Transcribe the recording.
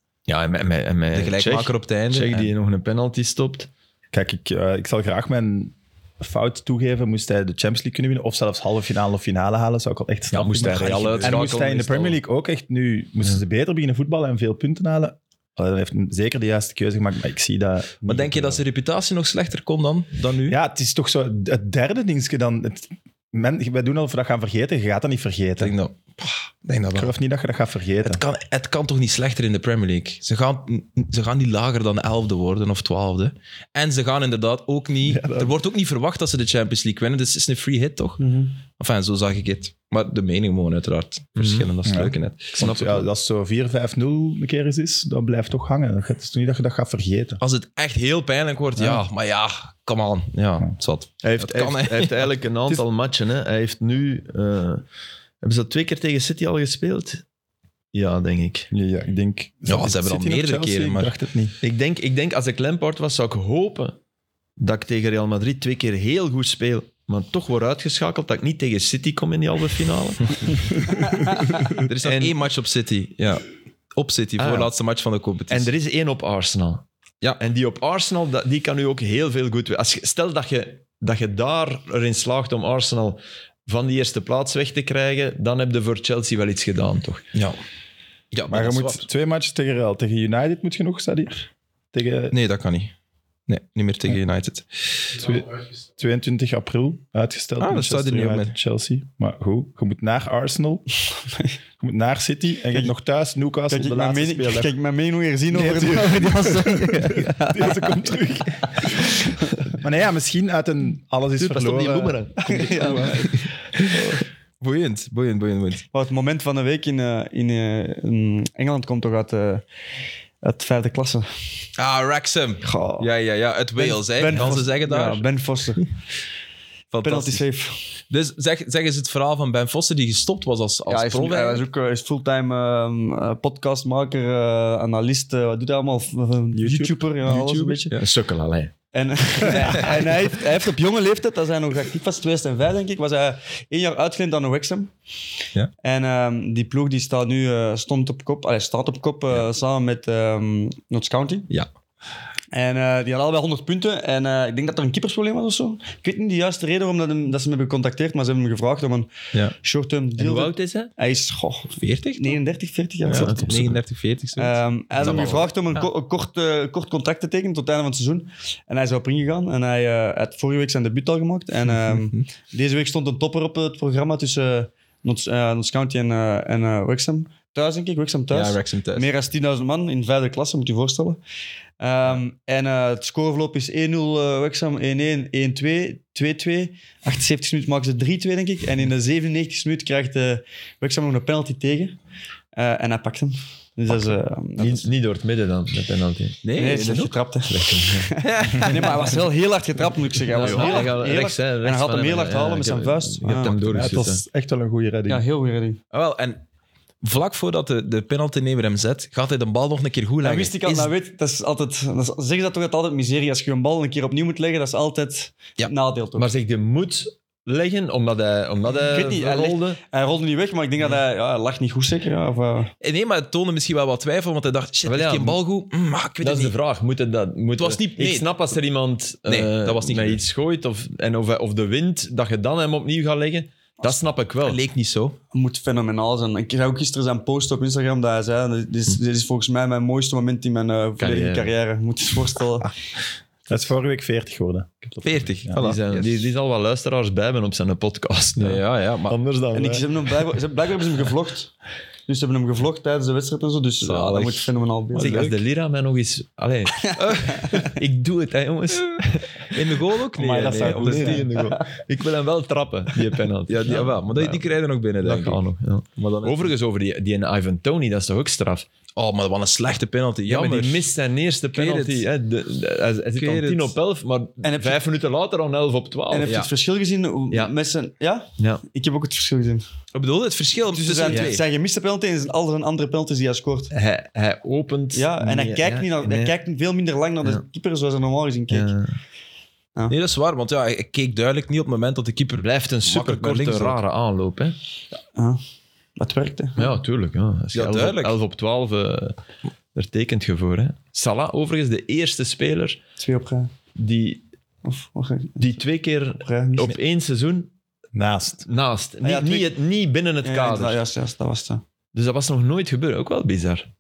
Ja, en met, met, en met De gelijkmaker op het einde. Tsjech En- die nog een penalty stopt. Kijk, ik, eh, ik zal graag mijn fout toegeven, moest hij de Champions League kunnen winnen. Of zelfs halve finale of finale halen, zou ik al echt snappen. moest hij Maar- Real en uitschakelen, moest hij in de is het al- Premier League ook echt nu... Moesten ze beter beginnen voetballen en veel punten halen? Allee, dan heeft hij zeker de juiste keuze gemaakt, maar ik zie dat... niet Maar denk je dat zijn reputatie nog slechter kon dan, dan nu? Ja, het is toch zo het derde dingetje dan. Het, men, wij doen alsof we dat gaan vergeten. Je gaat dat niet Ik vergeten. denk dat, pah, ik denk dat Ik wel. geloof niet dat je dat gaat vergeten. Het kan, het kan toch niet slechter in de Premier League? Ze gaan, ze gaan niet lager dan elfde worden of twaalfde. En ze gaan inderdaad ook niet... dat- Er wordt ook niet verwacht dat ze de Champions League winnen. Dus het is een free hit, toch? Enfin, zo zag ik het. Maar de mening gewoon uiteraard Mhm. verschillen. Dat is het Ja. leuke net. Ik snap Want, het ja, wel. als het zo 4-5-0 een keer eens is, dan blijft toch hangen. Het is toch niet dat je dat gaat vergeten. Als het echt heel pijnlijk wordt, ja. Maar ja, come on. Ja, zat. Hij heeft, Dat kan, hij heeft, hè. hij heeft eigenlijk een aantal matchen. Hè. Hij heeft nu... eh, hebben ze dat twee keer tegen City al gespeeld? Ja, denk ik. Ja, ik denk... ze hebben al meerdere keren, maar- Ik dacht het niet. Ik denk, ik denk als ik Lampard was, zou ik hopen dat ik tegen Real Madrid twee keer heel goed speel, maar toch word uitgeschakeld dat ik niet tegen City kom in die halve finale. Er is nog En- één match op City. Ja. Op City, Ah, ja. voorlaatste match van de competitie. En er is één op Arsenal. Ja. En die op Arsenal, dat- die kan u ook heel veel goed... we- Als je, stel dat je, dat je daar erin slaagt om Arsenal van die eerste plaats weg te krijgen, dan heb je voor Chelsea wel iets gedaan, toch? Ja. ja Maar je dat is moet waar. twee matches tegen Real. Tegen United moet je nog, staat hier. Tegen Nee, dat kan niet. Nee, niet meer tegen United. twee- 22 april uitgesteld. Ah, dat Manchester staat er niet op, United, nee. Chelsea. Maar goed, je moet naar Arsenal. je moet naar City. En je hebt nog thuis Newcastle, Kijk, de ik mijn laatste mening, speler. kijk, mijn mening weer zien Nee, over die, over die afstand. Deze komt terug. maar nee, ja, misschien uit een alles is Pas op die verloren. boemerang. Boeiend, boeiend, boeiend, boeiend. Maar het moment van de week in, eh, in, eh, in Engeland komt toch uit, eh uit vijfde klasse. Ah, Wrexham. Goh. Ja, ja, ja. Uit Wales, hè. Kan ze Foster. zeggen daar. Ja, Ben Foster. Penalty Fantastisch. safe. Dus zeg, zeg eens het verhaal van Ben Foster die gestopt was als, ja, als hij is, prof. hij is ook eh, is fulltime ehm, eh, podcastmaker, eh, analist, eh, wat doet hij allemaal? F- eh, YouTuber, ja, alles een beetje. Een sukkel alleen. En, en hij, heeft, hij heeft op jonge leeftijd, als hij nog actief was, 2005 denk ik, was hij één jaar uitgeleend aan Wrexham. Ja. En ehm, die ploeg die staat nu, eh, stond op kop, allee, staat op kop eh, samen met ehm Notts County. Ja. En eh, die hadden allebei 100 punten. En eh, ik denk dat er een keepersprobleem was of zo. Ik weet niet de juiste reden waarom dat, hem- dat ze hem hebben gecontacteerd, maar ze hebben hem gevraagd om een Ja. short-term En deal. hoe oud is hij? Hij is goh, 40? 39, 40 jaar. Ja, Zat- 39, 40. zoiets. Ehm, hij had hem wel gevraagd om een, ko- een kort, eh, kort contract te tekenen tot het einde van het seizoen. En hij is op ingegaan. En hij eh, had vorige week zijn debuut al gemaakt. En ehm, Mhm. deze week stond een topper op het programma tussen eh, Notts eh, Notts County en, eh, en eh, Wrexham. Thuis, denk ik. Wrexham thuis. ja, Wrexham thuis. Meer dan 10.000 man in vijfde klasse, moet je je voorstellen. Ehm, En eh, het scoreverloop is 1-0 eh, Wrexham, 1-1, 1-2, 2-2. 78 minuten maken ze 3-2, denk ik. En in de 97 minuut krijgt eh, Wrexham nog een penalty tegen. Eh, en hij pakt hem. Dus dat is, eh, dat is- Niet, niet door het midden dan, met penalty. Nee, Nee, hij is dat slecht ook. getrapt. hè. nee, maar hij was wel heel hard getrapt, moet ik zeggen. Hij was heel hard, heel hard- en hij had hem heel hard halen met zijn vuist. Ah, Je hebt Ja. hem Ja, het doorgeschoten. was echt wel een goede redding. Ja, heel goede redding. Ah, wel, en vlak voordat de, de penaltynemer hem zet, gaat hij de bal nog een keer goed Dat leggen. wist ik al, Is- maar weet, dat is altijd... Dat is, zeggen ze dat toch dat altijd miserie. Als je een bal een keer opnieuw moet leggen, dat is altijd Ja. het nadeel, toch? Maar zeg, je moet leggen, omdat hij, omdat hij, Ik weet niet, hij legt- rolde. Hij rolde niet weg, maar ik denk dat hij, ja, hij lag niet goed zeker. ja, Of, eh, Nee, maar het toonde misschien wel wat twijfel, want hij dacht, shit, Wel, heeft ja, hij een bal goed? Mm, maar ik weet Dat het is de niet. vraag. Moet het dat, moet was niet- nee. Ik snap als er iemand eh, Nee, dat was niet met gebeurd. iets gooit of, en of, of de wind, dat je dan hem opnieuw gaat leggen. Dat snap ik wel. Dat leek niet zo. moet fenomenaal zijn. Ik zag ook gisteren zijn post op Instagram dat hij zei: Dit is, dit is volgens mij mijn mooiste moment in mijn eh volledige Carrière. carrière. Moet je je voorstellen. Dat is vorige week 40 geworden. Ik heb dat 40. Ja, voilà. Die, zijn, Yes. die, die zal wel luisteraars bij hebben op zijn podcast. Ja, ja, ja, maar Anders dan En ik, wij. ze hebben hem blijkbaar, ze- blijkbaar hebben ze hem gevlogd. Dus ze hebben hem gevlogd tijdens de wedstrijd en zo. Dus ja, dat Zalig. moet fenomenaal beeld Zeg, zijn. als de Lira mij nog eens... Allee, ik doe het, hè, jongens. in de goal ook? Nee, Amai, dat nee, zou om goed de- zijn. Die in de goal. Ik wil hem wel trappen, die penalty. Ja, die, jawel, maar die, die krijgen er nog binnen, dat denk ik. gaat nog. Ja. Oh, Maar dan- Overigens, over die, die en Ivan Tony, dat is toch ook straf? Oh, maar wat een slechte penalty. Ja, Jammer. maar die mist zijn eerste weet penalty. het. Hè. De, de- hij, hij Ik zit weet aan het. 10 op 11, maar heb je- vijf minuten later aan 11 op En 12. heb je Ja. het verschil gezien? Hoe- Ja. Met zijn, ja? Ja. Ik heb ook het verschil gezien. Ik bedoel, het verschil Tussen tussen zijn, de twee. zijn gemiste penalty en zijn al zijn andere penalties die hij scoort. Hij, hij opent... Ja, en hij, kijkt, niet naar, hij kijkt veel minder lang naar de Ja. keeper zoals hij normaal gezien kijkt. Nee, dat is waar, want ja, ik keek duidelijk niet op het moment dat de keeper... Blijft een superkorte, links ook. rare aanloop. Hè. Ja. Dat werkt, hè. Maar ja, tuurlijk. Ja, Als je Ja, 11 op- duidelijk. 11 op 12, eh, daar tekent je voor. Hè. Salah, overigens, de eerste speler Twee op rij. die Of, of, of Die twee keer op één seizoen Naast. naast. Niet, Ah, ja, twee- niet, het, niet binnen het kader. Ja, juist, juist, dat was het. Dus dat was nog nooit gebeurd. Ook wel bizar.